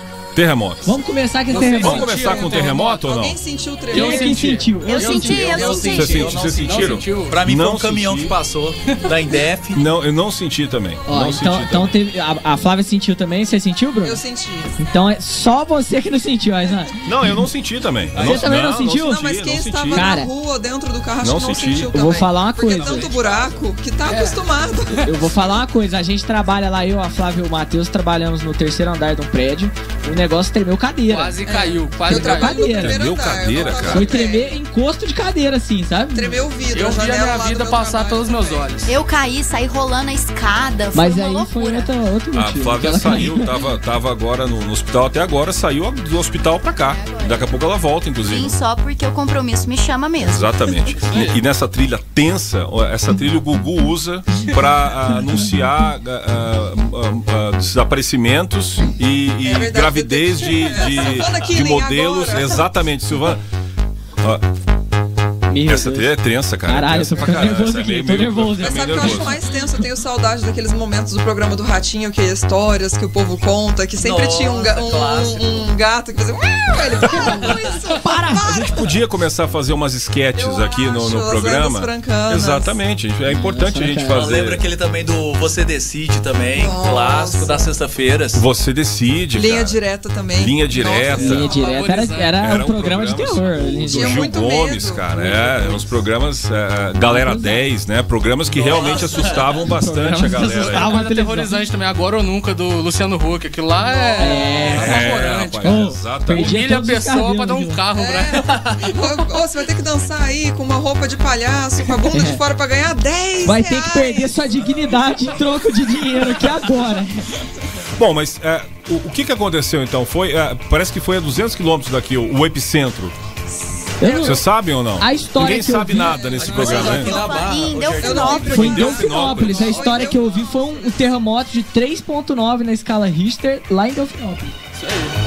Terremotos. Vamos começar com esse Vocês Vamos terremoto. começar com o terremoto ou não? Alguém sentiu o Quem é tremor? que senti. sentiu? Eu senti, eu senti. Você senti- vocês senti. sentiram? Pra mim Não foi um caminhão senti. que passou da Indef. Não, eu não senti também. Ó, não então, senti então também. teve, a, a Flávia sentiu também, você sentiu, Bruno? Eu senti. Então é só você que não sentiu, Aizan. Não, eu não senti também. Eu Você também não sentiu? Não, mas quem não estava senti. Cara, na rua, dentro do carro, acho não que não senti. sentiu Eu vou também. falar uma Porque coisa. É. é tanto buraco que tá acostumado. Eu vou falar uma coisa, a gente trabalha lá, eu, a Flávia e o Matheus, trabalhamos no terceiro andar de um prédio, o negócio tremeu cadeira. Quase caiu, quase Eu trabalho no caiu. Cadeira. primeiro Tremeu andar. eu cadeira, não tava cara. Foi em pé. tremer encosto de cadeira, assim, sabe? Tremeu o vidro. Eu a vi a janela minha lá do vida meu passar trabalho pelos meus também. olhos. Eu caí, saí rolando a escada. Mas foi uma aí foi loucura. outra, outro A motivo. Flávia Ela- saiu, tava, tava agora no, no hospital, até agora saiu do hospital pra cá. Daqui a pouco ela volta, inclusive. Sim, só porque o compromisso me chama mesmo. Exatamente. E, e nessa trilha tensa, ó, essa trilha o Gugu usa pra ah, anunciar ah, ah, ah, desaparecimentos e, e É verdade. gravidez de, de, Silvana de Killing modelos. agora. Exatamente, Silvana. Ó, Meu essa Deus. trilha é tensa, cara. Caralho, Tensa eu tô pra ficando caralho. Essa nervoso é aqui, meio- tô meio- nervoso. é Mas meio sabe o que eu acho nervoso. mais tenso? Eu tenho saudade daqueles momentos do programa do Ratinho, que é histórias que o povo conta, que sempre Nossa, tinha um, ga- um- clássico. um gato que fazia. "Uau", Ele "Para com isso, para! Podia começar a fazer umas sketches Eu aqui no, no acho, as programa. lendas francanas. Exatamente, é importante a gente francanas. fazer. Lembra aquele também do Você Decide também, Nossa. clássico das sexta-feiras. Você decide. Linha cara. direta também. Linha Nossa, direta. Linha direta era, era, Era um programa, de terror. do- gente. Do, Tinha Gil muito Gomes, medo. cara. É, uns programas é, Galera 10, né? Programas que realmente assustavam bastante a Programas que galera. assustavam. hein? uma Mas é televisão. terrorizante também, agora ou nunca, do Luciano Huck. Aquilo lá é. É, apavorante. rapaz, Oh, exatamente. perdi Humilha a todos os pessoa pra cabelos dar de um lá. carro pra ela. É, Ô, ô, você vai ter que dançar aí com uma roupa de palhaço, com a bunda de fora pra ganhar 10 Vai ter reais. que perder sua dignidade em troco de dinheiro aqui agora. Bom, mas é, o, o que, que aconteceu então? Foi, é, parece que foi a 200 quilômetros daqui, o, o epicentro. Eu não- Vocês sabem ou não? Hum. A história Ninguém que eu sabe vi- nada nesse programa, Mas né? aqui na Barra, Em ô, Delfinópolis. Foi Delfinópolis. em Delfinópolis. A história que eu vi foi um, um terremoto de 3.9 na escala Richter lá em Delfinópolis.